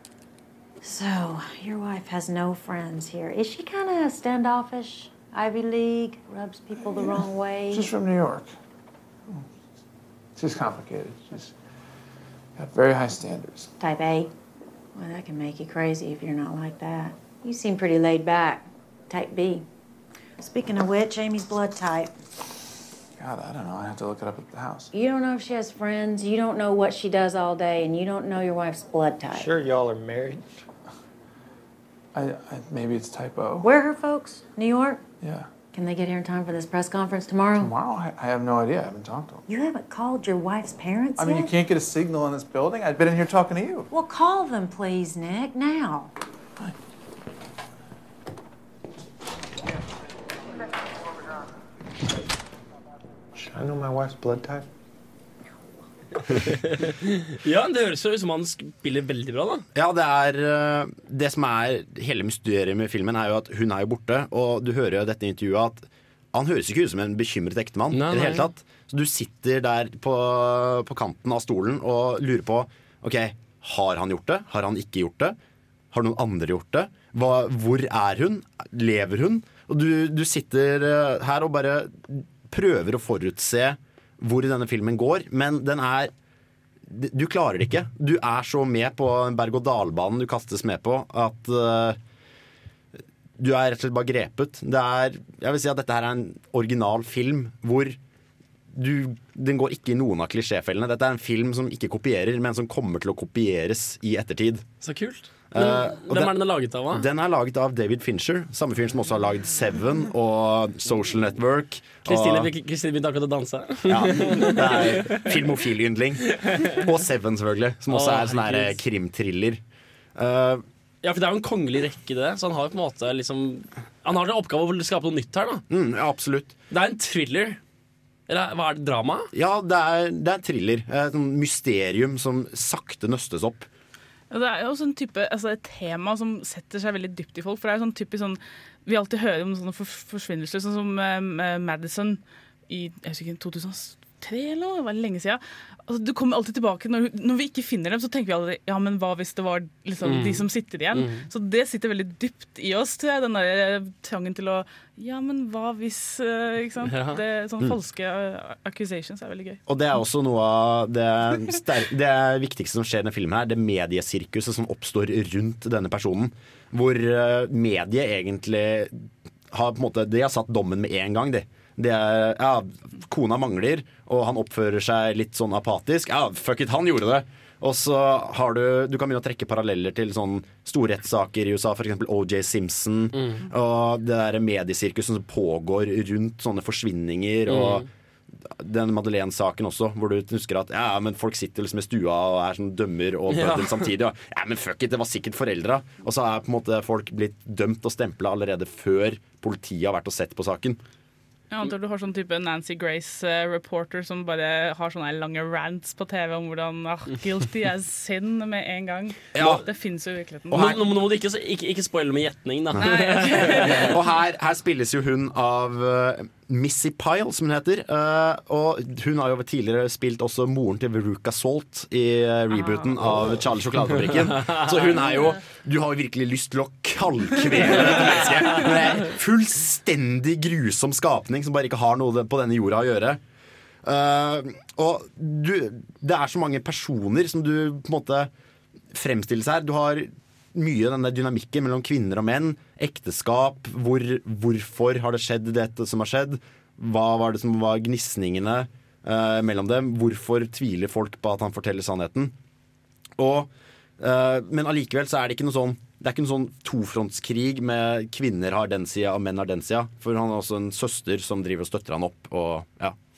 So, your wife has no friends here. Is she kind of standoffish? Ivy League? Rubs people the wrong way? She's from New York. She's complicated. She's got very high standards. Type A? Well, that can make you crazy if you're not like that. You seem pretty laid back. Type B. Speaking of which, Amy's blood type. God, I don't know. I have to look it up at the house. You don't know if she has friends, you don't know what she does all day, and you don't know your wife's blood type. Sure, y'all are married. I, I maybe it's type O. Where are her folks? New York? Yeah. Can they get here in time for this press conference tomorrow? Tomorrow? I, I have no idea. I haven't talked to them. You haven't called your wife's parents I mean, yet? you can't get a signal in this building. I've been in here talking to you. Well, call them, please, Nick, now. Should I know my wife's blood type? Ja, Det høres ut som han spiller veldig bra, da. Ja, det er eh, Det som er hele mysteriet med filmen, er jo at hun er jo borte. Og du hører jo i dette intervjuet at Han høres ikke ut som en bekymret ektemann. I det hele tatt Så du sitter der på, på kanten av stolen og lurer på Ok, har han gjort det? Har han ikke gjort det? Har noen andre gjort det? Hva, hvor er hun? Lever hun? Og du, du sitter eh, her og bare prøver å forutse hvor denne filmen går, men den er Du klarer det ikke. Du er så med på berg-og-dal-banen du kastes med på, at uh, du er rett og slett bare grepet. Det er, jeg vil si at dette her er en original film hvor du, den går ikke i noen av klisjéfellene. Dette er en film som ikke kopierer, men som kommer til å kopieres i ettertid. Så kult. Eh, og hvem er den laget av? da? Den er laget av David Fincher, samme fyren som også har lagd Seven og Social Network. Kristine begynte akkurat å danse. ja, det er filmofil-yndling. Og Seven, selvfølgelig, som også er sånn her krimthriller. Uh, Ja, for Det er jo en kongelig rekke, det. Så han har jo på en måte liksom Han har en oppgave å skape noe nytt her. da mm, ja, absolutt. Det er en thriller. Eller hva er det? Drama? Ja, det er, det er thriller. Et sånn mysterium som sakte nøstes opp. Det er jo også en type, altså et tema som setter seg veldig dypt i folk. For det er jo sånn typisk sånn Vi alltid hører om sånne forsvinnelser, sånn som eh, Madison i jeg husker ikke, 2003 eller noe, det var lenge siden. Altså, du kommer alltid tilbake når, når vi ikke finner dem, så tenker vi alltid ja, men hva hvis det var liksom, Mm. de som sitter igjen? Mm. Så det sitter veldig dypt i oss, tror jeg, den der eh, trangen til å ja, men hva hvis eh, Ikke sant? Ja. Det, sånne Mm. falske eh, accusations er veldig gøy. Og det er også noe av det, ster det viktigste som skjer i denne filmen, her, det mediesirkuset som oppstår rundt denne personen. Hvor uh, mediet egentlig har på en måte De har satt dommen med en gang, de. Det er, ja, kona mangler, og han oppfører seg litt sånn apatisk. Ja, fuck it, han gjorde det. Og så har du Du kan begynne å trekke paralleller til sånn store rettssaker i USA, f.eks. OJ Simpson. Mm. Og det der mediesirkuset som pågår rundt sånne forsvinninger. Og Mm. den Madeleine-saken også, hvor du husker at ja, men folk sitter liksom i stua og er sånn dømmer og Ja. samtidig. Og, ja, men fuck it, det var sikkert foreldra. Og så er på en måte folk blitt dømt og stempla allerede før politiet har vært og sett på saken. Jeg antar du har sånn type Nancy Grace-reporter som bare har sånne lange rants på TV om hvordan ah, guilty as sin med en gang. Ja. Det fins jo i virkeligheten. Nå, nå, nå må du ikke, ikke, ikke spoile med gjetning, da. og her, her spilles jo hun av eh, Missy Pyle, som hun heter. Eh, og hun har jo tidligere spilt også moren til Veruca Salt i eh, rebooten av Charlie Sjokoladefabrikken. Så hun er jo Du har jo virkelig lyst til å kaldkvele dette mennesket. En fullstendig grusom skapning som bare ikke har noe på denne jorda å gjøre. Eh, og du, det er så mange personer som du på en måte fremstilles her. Du har mye den der dynamikken mellom kvinner og menn. Ekteskap. Hvor, hvorfor har det skjedd dette som har skjedd? Hva var det som var gnisningene eh, mellom dem? Hvorfor tviler folk på at han forteller sannheten? Og, eh, men allikevel så er det ikke noe sånn det er ikke en sånn tofrontskrig med kvinner har den sida og menn har den sida. For han har også en søster som driver og støtter han opp. Og, ja.